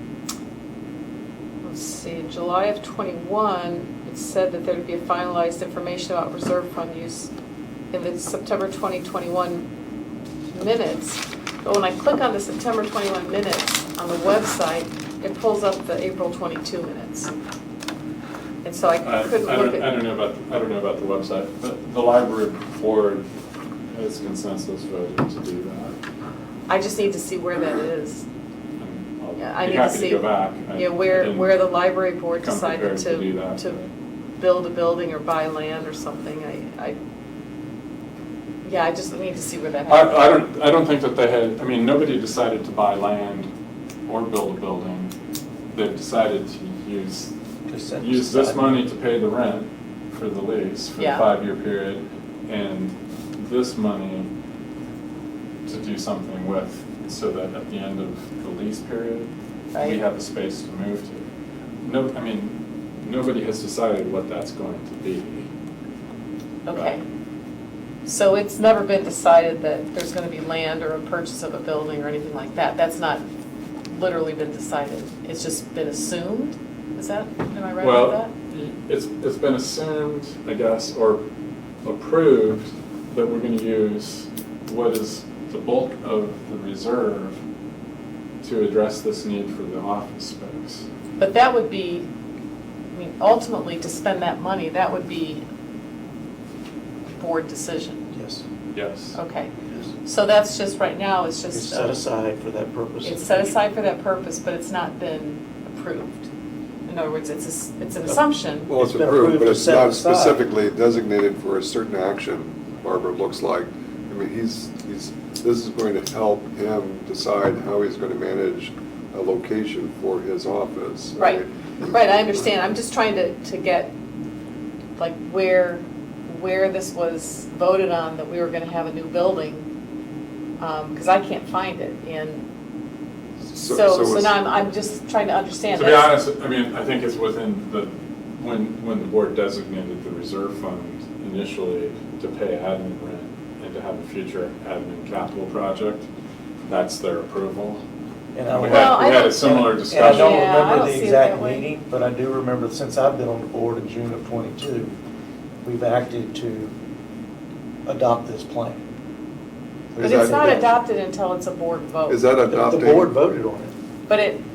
see, July of '21, it said that there'd be a finalized information about reserve fund use in the September 2021 minutes. But when I click on the September 21 minutes on the website, it pulls up the April 22 minutes. And so I I I couldn't look don't, I at, don't know about, I don't know about the website, but the library board has consensus voted to do that. I just need to see where that is. And I'll Yeah, I be need to happy see, go back. I- Yeah, I where, didn't where the library board come decided prepared to, do that, to but- build a building or buy land or something, I, I, yeah, I just need to see where that happened. I, I don't, I don't think that they had, I mean, nobody decided to buy land or build a building. They've decided to use, use this money to pay the rent for the lease for the Yeah. five-year period, and this money to do something with, so that at the end of the lease period, we Right. have a space to move to. No, I mean, nobody has decided what that's going to be. Okay. So it's never been decided that there's gonna be land or a purchase of a building or anything like that, that's not literally been decided, it's just been assumed, is that, am I right Well, about that? It's, it's been assumed, I guess, or approved that we're gonna use what is the bulk of the reserve to address this need for the office space. But that would be, I mean, ultimately, to spend that money, that would be board decision, Yes, Yes. okay. yes. So that's just, right now, it's It's just, set uh, aside for that purpose. it's set aside for that purpose, but it's not been approved. In other words, it's, a s- it's Uh, an assumption. Well, it's It's been approved, but approved it's and set not aside. specifically designated for a certain action, Barbara, it looks like. I mean, he's, he's, this is going to help him decide how he's going to manage a location for his office. Right, right, I understand, I'm just trying to, to get, like, where, where this was voted on, that we were gonna have a new building, because I can't find it, and so, so it's- now I'm, I'm just trying to understand. To be that's- honest, I mean, I think it's within the, when, when the board designated the reserve fund initially to pay admin rent and to have a future admin capital project, that's their approval. And I And we don't- Well, had, I we had a don't- similar And I discussion. don't Yeah, I don't remember see the it that exact way. meeting, but I do remember, since I've been on the board in June of '22, we've acted to adopt this plan. But Is it's that- not adopted until it's a board vote. Is that The- The board adopting voted on it. But it,